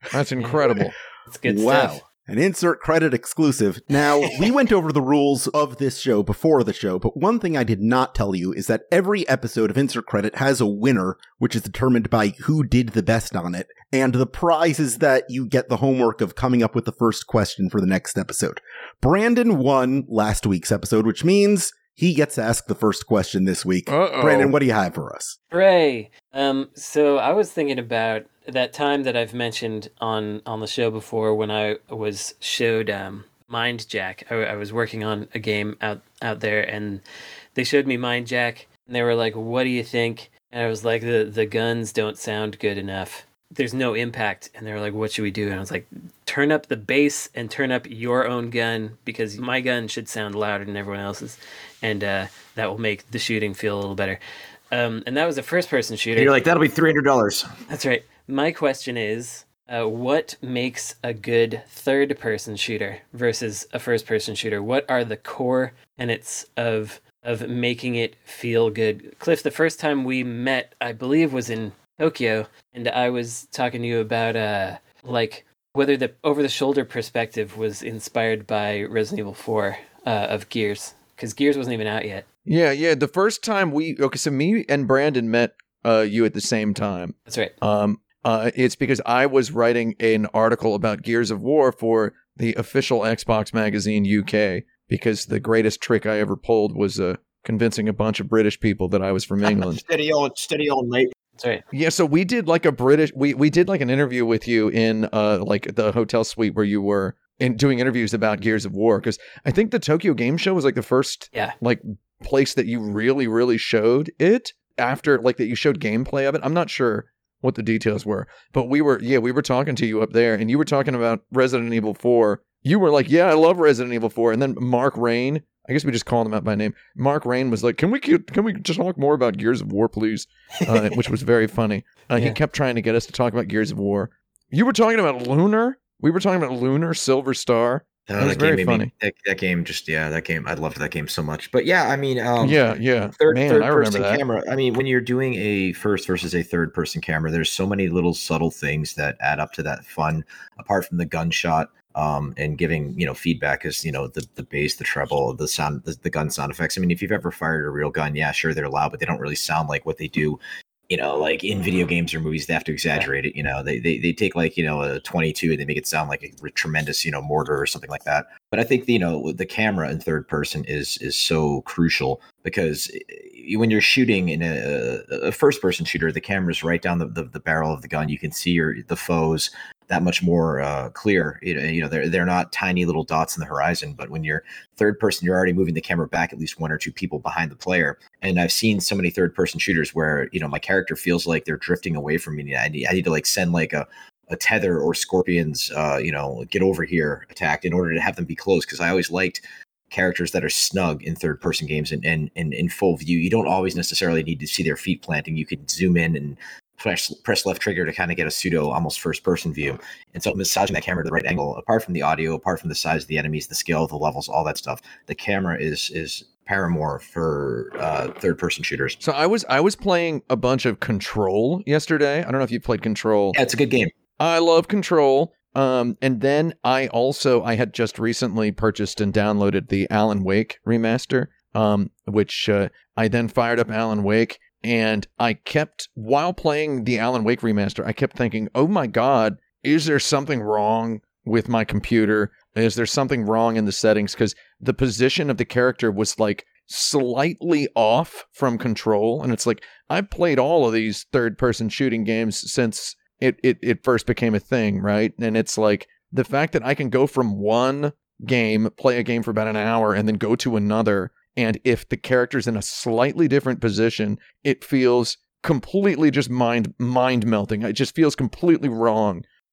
That's incredible. It's good wow. stuff. An insert credit exclusive. Now, we went over the rules of this show before the show, but one thing I did not tell you is that every episode of Insert Credit has a winner, which is determined by who did the best on it. And the prize is that you get the homework of coming up with the first question for the next episode. Brandon won last week's episode, which means he gets asked the first question this week. Uh-oh. Brandon, what do you have for us? Hooray! Um, so I was thinking about that time that I've mentioned on on the show before when I was showed um, Mindjack. I, I was working on a game out out there, and they showed me Mindjack, and they were like, "What do you think?" And I was like, "the The guns don't sound good enough. There's no impact." And they're like, "What should we do?" And I was like, "Turn up the bass and turn up your own gun because my gun should sound louder than everyone else's, and uh, that will make the shooting feel a little better." Um, and that was a first person shooter. You're like, that'll be three hundred dollars. That's right. My question is uh, what makes a good third person shooter versus a first person shooter? What are the core tenets of of making it feel good? Cliff, the first time we met, I believe, was in Tokyo, and I was talking to you about uh, like whether the over the shoulder perspective was inspired by Resident Evil 4 uh, of Gears, because Gears wasn't even out yet. Yeah, yeah. The first time we okay, so me and Brandon met uh, you at the same time. That's right. Um, uh, it's because I was writing an article about Gears of War for the official Xbox magazine UK because the greatest trick I ever pulled was uh, convincing a bunch of British people that I was from England. steady old, steady old mate. That's right. yeah, so we did like a British we we did like an interview with you in uh like the hotel suite where you were in doing interviews about Gears of War because I think the Tokyo Game Show was like the first Yeah. like place that you really really showed it after like that you showed gameplay of it. I'm not sure what the details were, but we were yeah we were talking to you up there and you were talking about Resident Evil 4. You were like, yeah, I love Resident Evil 4, and then Mark Rein. I guess we just called him out by name. Mark Rein was like, "Can we can we just talk more about Gears of War, please?" Uh, which was very funny. Uh, He kept trying to get us to talk about Gears of War. You were talking about Lunar. We were talking about Lunar Silver Star. Oh, That was very game funny. me, that, that game just yeah, that game I loved that game so much. But yeah, I mean, um, yeah, yeah. third, Man, third person camera. I mean, when you're doing a first versus a third person camera, there's so many little subtle things that add up to that fun. Apart from the gunshot, um, and giving you know feedback is you know the the bass, the treble, the sound, the, the gun sound effects. I mean, if you've ever fired a real gun, yeah, sure they're loud, but they don't really sound like what they do. You know, like in video games or movies, they have to exaggerate it. You know, they, they they take like you know a 22 and they make it sound like a tremendous you know mortar or something like that. But I think you know the camera in third person is is so crucial because eh, when you're shooting in a, a first person shooter, the camera's right down the, the, the barrel of the gun. You can see your the foes that much more uh, clear. You know, they're they're not tiny little dots in the horizon. But when you're third person, you're already moving the camera back at least one or two people behind the player. And I've seen so many third person shooters where you know my character feels like they're drifting away from me. I need I need to like send like a a tether or scorpions, uh, you know, get over here attack in order to have them be close. Because I always liked characters that are snug in third person games and, and, and in full view. You don't always necessarily need to see their feet planting. You can zoom in and press, press left trigger to kind of get a pseudo almost first person view. And so massaging that camera to the right angle, apart from the audio, apart from the size of the enemies, the scale the levels, all that stuff, the camera is is paramour for uh, third person shooters. So I was I was playing a bunch of Control yesterday. I don't know if you played Control. Yeah, it's a good game. I love Control. Um, and then I also I had just recently purchased and downloaded the Alan Wake remaster. Um, which uh, I then fired up Alan Wake, and I kept while playing the Alan Wake remaster, I kept thinking, "Oh my God, is there something wrong with my computer? Is there something wrong in the settings?" Because the position of the character was like slightly off from Control, and it's like I've played all of these third-person shooting games since it, it it first became a thing, right? And it's like the fact that I can go from one game, play a game for about an hour, and then go to another, and if the character's in a slightly different position, it feels completely just mind mind melting. It just feels completely wrong.